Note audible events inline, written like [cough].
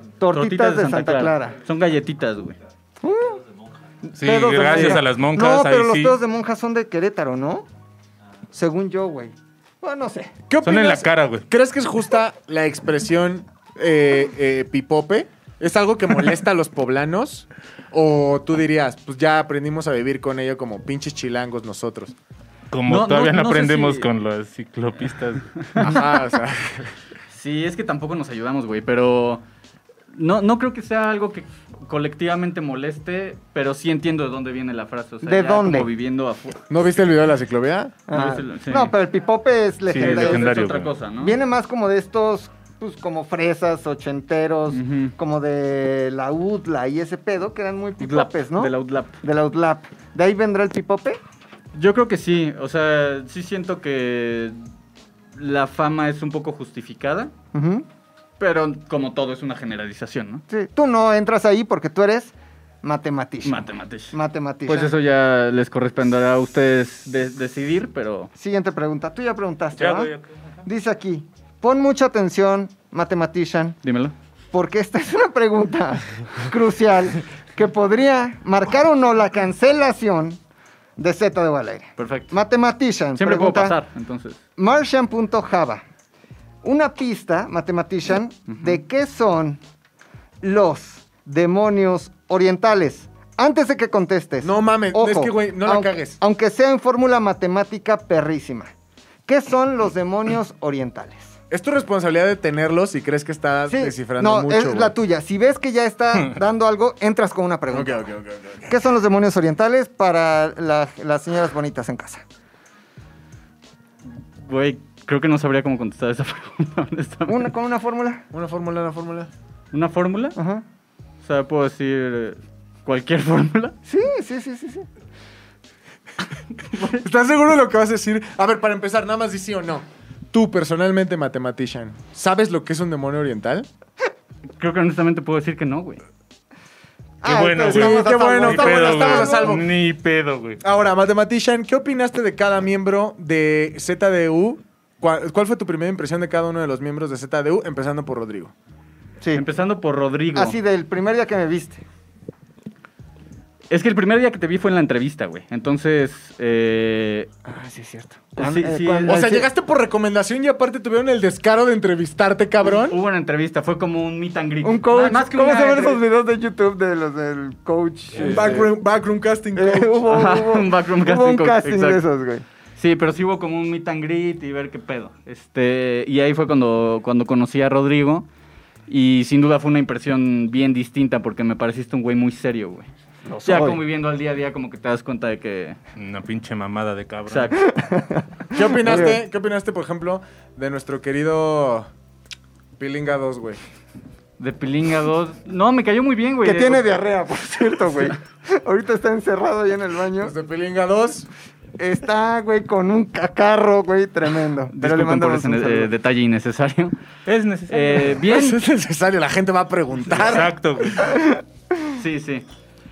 Tortitas, de Santa, Clara. Son galletitas, güey. Sí, Pedos de gracias monja. a las monjas, No, ahí pero los sí. pedos de monjas son de Querétaro, ¿no? Según yo, güey. Bueno, no sé. ¿Qué Son en la opinas? cara, güey. ¿Crees que es justa la expresión eh, eh, pipope? ¿Es algo que molesta a los poblanos? ¿O tú dirías, pues ya aprendimos a vivir con ello como pinches chilangos nosotros? Como No, no, todavía no, no sé aprendemos si- con los [laughs] ciclopistas. Ajá, o sea. Sí, es que tampoco nos ayudamos, güey, pero no, no creo que sea algo que colectivamente moleste, pero sí entiendo de dónde viene la frase. O sea, ¿De ya dónde? Como viviendo afuera. ¿No viste el video de la ciclovía? No, Ah, ese lo- sí. No, pero el pipope es legendario. legendario. es otra güey. cosa, ¿no? Viene más como de estos, pues como fresas, ochenteros, Ujú. como de la UDLA y ese pedo, que eran muy Utlap, pipopes, ¿no? De la Utlap. De la UDLAP. ¿De ahí vendrá el pipope? Yo creo que sí, o sea, sí siento que la fama es un poco justificada, Ujú. Pero como todo es una generalización, ¿no? Sí, Tú no entras ahí porque tú eres matematician. Matemáticas. Matematician. Pues eso ya les corresponderá a ustedes de- decidir, pero Siguiente pregunta. Tú ya preguntaste, Ya, ¿verdad? güey, ok, ajá. Dice aquí, pon mucha atención, matematician, dímelo. porque esta es una pregunta crucial que podría marcar o no la cancelación de Z de Valeria. Perfecto. Matematician. Siempre puedo pregunta, pasar, entonces. Martian.java. Una pista, matematician, de qué son los demonios orientales. Antes de que contestes. No mames, Ojo, es que, güey, no la aunque- cagues. Aunque sea en fórmula matemática perrísima. ¿Qué son los [clears throat] demonios orientales? Es tu responsabilidad de tenerlos si crees que estás Sí, descifrando no, mucho. es la güey. tuya. Si ves que ya [laughs] está dando algo, entras con una Ok, pregunta. ok, ok, ok, ok. ¿Qué son los demonios orientales para la- las señoras bonitas en casa? Güey, creo que no sabría cómo contestar esa [laughs] pregunta, honestamente. Una, ¿Con una fórmula? Una fórmula, una fórmula. ¿Una fórmula? Ajá. O sea, puedo decir eh, cualquier [laughs] fórmula. Sí, sí, sí, sí, sí. [laughs] ¿Estás seguro de lo que vas a decir? A ver, para empezar, nada más di sí o no. Tú, personalmente, matematician, ¿sabes lo que es un demonio oriental? Creo que honestamente puedo decir que no, güey. Ah, Qué bueno, entonces güey. estamos a Qué salvo. bueno, Ni está bueno, pedo, estamos güey. a salvo. Ni pedo, güey. Ahora, matematician, ¿qué opinaste de cada miembro de ZDU? ¿Cuál, cuál fue tu primera impresión de cada uno de los miembros de ZDU? Empezando por Rodrigo. Sí. Empezando por Rodrigo. Así del primer día que me viste. Es que el primer día que te vi fue en la entrevista, güey. Entonces, eh, Ah, sí, es cierto. Sí, sí, O sea, llegaste por recomendación y aparte tuvieron el descaro de entrevistarte, cabrón. hubo una entrevista, fue como un meet and greet. Un coach. Más- más que ¿Cómo una se ven esos entrevista. videos de YouTube de los del coach? [laughs] Eh, Backroom, backroom casting. eh, coach. hubo, Ajá, hubo- un backroom hubo casting un coach, casting de exacto. esos, güey. Sí, pero sí hubo como un meet and greet y ver qué pedo. Este, y ahí fue cuando, cuando conocí a Rodrigo. Y sin duda fue una impresión bien distinta porque me pareciste un güey muy serio, güey. ya soy. conviviendo al día a día como que te das cuenta de que... Una pinche mamada de cabrón. Exacto. ¿Qué Muy opinaste, bien. ¿Qué opinaste, por ejemplo, de nuestro querido Pilinga 2, güey? De Pilinga 2. No, me cayó muy bien, güey. Que tiene diarrea, [laughs] por cierto, güey. Ahorita está encerrado ahí en el baño. Pues, Nuestro Pilinga 2. Está, güey, con un cacarro, güey, tremendo. Pero le Disculpen por mandamos ese un eh, saludo. detalle innecesario. Es [laughs] necesario. Eh, bien. Eso [laughs] es necesario, la gente va a preguntar. Exacto, güey. Sí, sí.